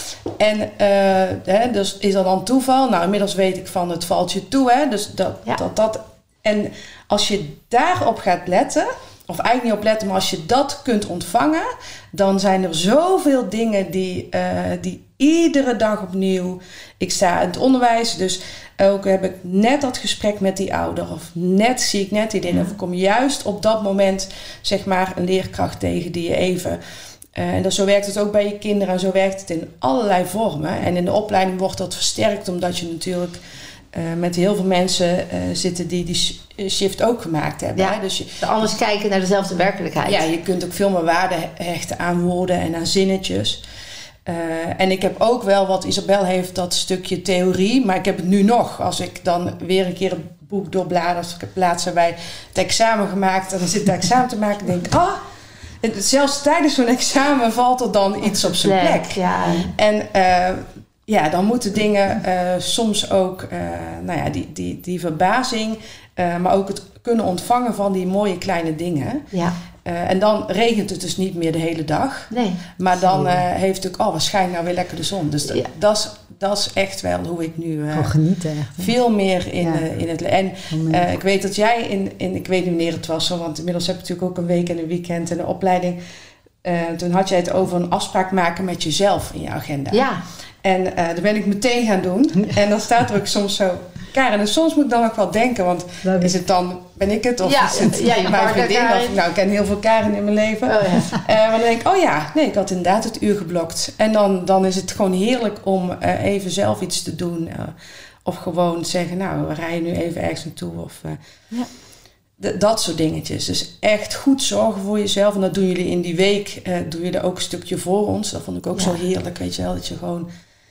En uh, hè, dus is dat dan toeval? Nou, inmiddels weet ik van het valt je toe. Hè? Dus dat, Ja. dat, dat. En als je daarop gaat letten, of eigenlijk niet op letten, maar als je dat kunt ontvangen, dan zijn er zoveel dingen die, eh, die iedere dag opnieuw. Ik sta in het onderwijs, dus ook heb ik net dat gesprek met die ouder, of net zie ik net die dingen, of ik kom juist op dat moment, zeg maar, een leerkracht tegen die je even. eh, en dat, zo werkt het ook bij je kinderen en zo werkt het in allerlei vormen. En in de opleiding wordt dat versterkt omdat je natuurlijk eh, met heel veel mensen eh, zitten die die sh- shift ook gemaakt hebben. Ja. Hè? Dus je, Anders kijken naar dezelfde werkelijkheid. ja, je kunt ook veel meer waarde he- hechten aan woorden en aan zinnetjes. Eh, en ik heb ook wel wat Isabel heeft, dat stukje theorie. Maar ik heb het nu nog. Als ik dan weer een keer het boek doorblader. Of ik heb laatst bij het examen gemaakt. En dan zit het examen te maken. En denk ik, ah. het- Zelfs tijdens zo'n examen valt er dan iets op zijn plek. Ja. En ja, dan moeten dingen eh, soms ook, eh, nou ja, die, die, die verbazing, eh, maar ook het kunnen ontvangen van die mooie kleine dingen. ja. En dan regent het dus niet meer de hele dag. Nee. Maar dan heeft het ook, oh, waarschijnlijk nou weer lekker de zon. Dus dat- Ja. dat is dat is echt wel hoe ik nu genieten echt. veel meer in, Ja. in het... En ik weet dat jij in, in... Ik weet niet wanneer het was, want inmiddels heb je natuurlijk ook een week en een weekend en een opleiding. Eh, toen had jij het over een afspraak maken met jezelf in je agenda. Ja. En eh dat ben ik meteen gaan doen. En dan staat er ook soms zo... Karen, en soms moet ik dan ook wel denken, want Dat is het dan, ben ik het? Of Ja, is het ja, je mijn vriendin? Of, nou, ik ken heel veel Karen in mijn leven. Oh, ja. Eh, maar dan denk ik, oh ja, nee, ik had inderdaad het uur geblokt. En dan, dan is het gewoon heerlijk om even zelf iets te doen. of gewoon zeggen, nou, we rijden nu even ergens naartoe. Of, Ja. Dat soort dingetjes. Dus echt goed zorgen voor jezelf. En dat doen jullie in die week. eh doe je er ook een stukje voor ons. Dat vond ik ook Ja. zo heerlijk, weet je wel. Dat je gewoon